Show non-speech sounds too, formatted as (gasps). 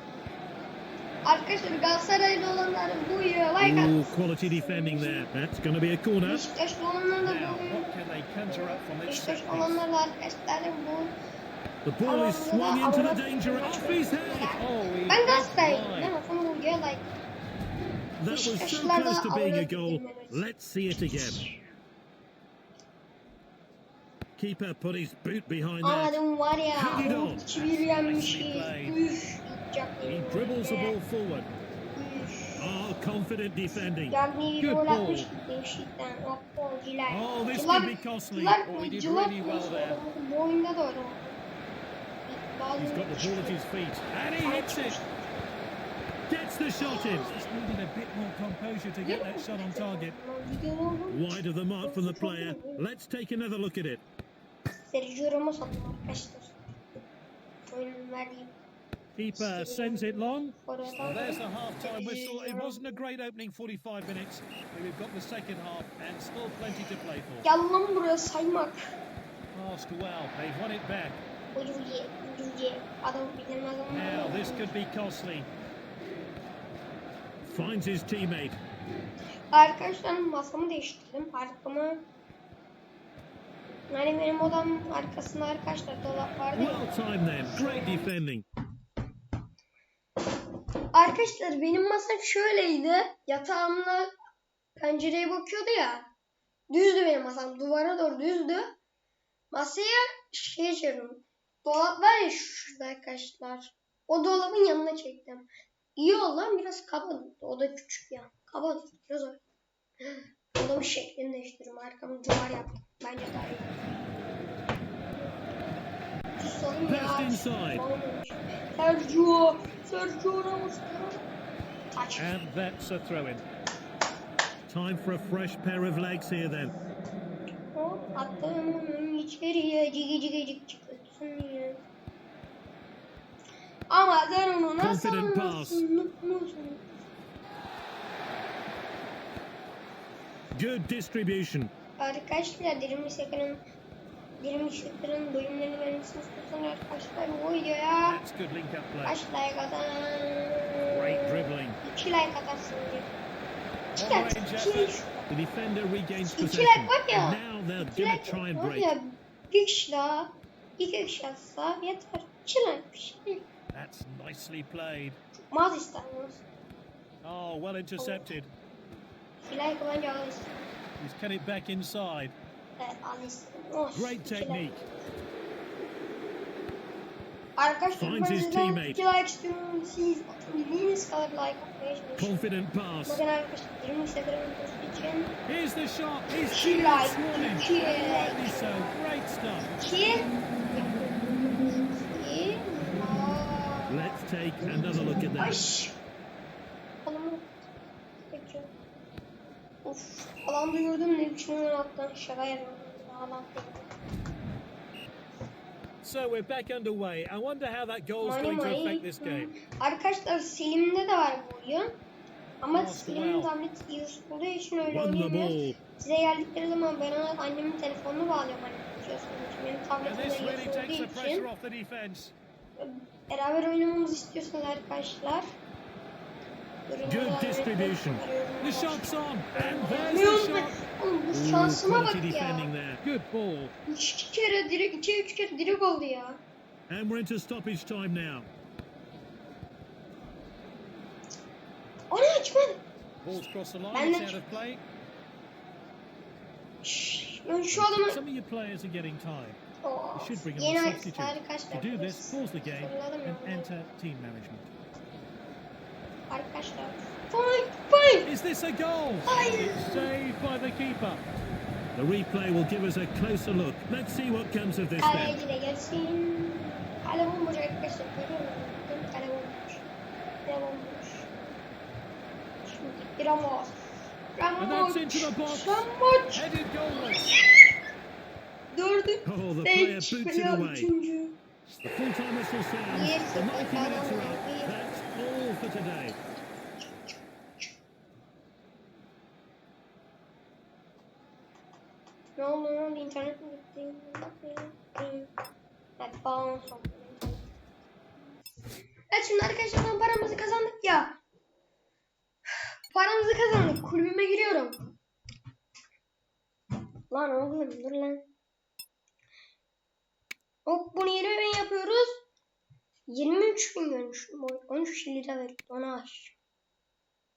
Arkadaşlar Galatasaraylı olanlar bu like Ooh, at. quality defending there. That's going to be a corner. Beşiktaşlı olanlar da bu what can they conjure up from this Beşiktaş set piece? olanlar da arkadaşlar bu. The ball is swung into the danger off his head. Oh, Ben değil mi? Ama bu like. That was so close to being a goal. Let's see it again. Keeper put his boot behind that. Anladım var ya. Hang it on. 2-1 yenmişiz. Üf. He dribbles the ball forward. Oh, confident defending. Good ball. atmış Beşiktaş'tan. Hop golcüler. Oh, this could be costly. Oh, he did cılar really well there. Bu oyunda da öyle oldu. Bazı He's got the ball at his feet. And he hits it. Gets the shot in. Oh, just needed a bit more composure to get that shot on target. Wide of the mark from the player. Let's take another look at it. Sergio Ramos attım arkadaşlar. Oyunun verdiği Keeper sends it long. there's the aldım. half-time whistle. It wasn't a great opening 45 minutes. But we've got the second half and still plenty to play for. Gel lan buraya saymak. Passed well. They've won it back. Now this could be costly. Finds his teammate. Arkadaşlar masamı değiştirdim. Arkamı yani benim odam arkasında arkadaşlar dolap vardı. Well timed then. Great defending. Arkadaşlar benim masam şöyleydi. Yatağımla pencereye bakıyordu ya. Düzdü benim masam. Duvara doğru düzdü. Masaya şey çevirdim. Dolap var ya şurada arkadaşlar. O dolabın yanına çektim. İyi oldu ama biraz kaba durdu. O da küçük ya. Kaba durdu. Biraz öyle. (gasps) Dolabın şeklini değiştirdim. Arkamı duvar yaptım. Bence daha iyi. Passed inside. Sergio, Sergio Ramos. And that's a throw in. Time for a fresh pair of legs here then. Attım içeriye. Ama sen onu nasıl? Good distribution. Arkadaşlar 20 sekundum. 23 liranın bölümlerini vermesini istiyorsanız arkadaşlar bu videoya kaç like atan 2 like atarsın diye. 2 like 2 like The defender regains possession. And now they're gonna try and break. Ya, bir kişi daha, iki kişi atsa yeter. İki like. Şey That's nicely played. Çıkmaz istemiyoruz. Oh, well intercepted. Oh. İki like bence alırız. He's cut it back inside. Great technique. Arkadaşlar Finds ben his sizden teammate. iki like istiyorum. Siz atabildiğiniz kadar like atmaya çalışın. Confident pass. Bakın arkadaşlar 20 Instagram postu için Here's the shot. He's İki seen like, it swarming. iki. Rightly so. Great stuff. 2 2 Let's take another look at that. Of. Alanda gördüm ne biçim oyun attı. Şaka yapıyorum. So we're back underway. I wonder how that goal's Money going to affect this game. Arkadaşlar Selim'de de var bu oyun. Ama Selim'in tableti iyi olduğu için öyle Won the oynayamıyor. ball. Size geldikleri zaman ben ona annemin telefonunu bağlıyorum hani biliyorsunuz. Benim tabletimde the olduğu için beraber oynamamızı istiyorsanız arkadaşlar. Good distribution. The shot's on. And there's Bilmiyorum the ben- shot. Oğlum bu Ooh, şansıma bak quality ya. defending there. Good ball. Üç iki kere direkt, iki üç kere direkt oldu ya. And we're into stoppage time now. O ne açmadı? Ball's crossed the line. Ben It's de- out of play. Ben şu adamı... Some of your players are getting tired. Oh, You should bring on yeni a arkadaşlar substitute. To do this, pause the game and enter team management. Fine, fine. Is this a goal? It's saved by the keeper. The replay will give us a closer look. Let's see what comes of this then. Kaleci de gelsin. Kale bomboş arkadaşlar. Görüyor musunuz? Bakın Kale bomboş. Kale bomboş. Şimdi Ramos. And that's into the box. Ramos. Headed goalless. Dördü. Oh, the player boots it away. The full-time whistle sounds. The the 90 minutes are up. That's for today. Ne oldu internet mi gitti? Evet bağlantı oldu. Evet şimdi arkadaşlar ben paramızı kazandık ya. Paramızı kazandık. Kulübüme giriyorum. Lan oğlum dur lan. Hop bunu 20 bin yapıyoruz. 23 bin görmüşüm. 13 lira verip ona aç.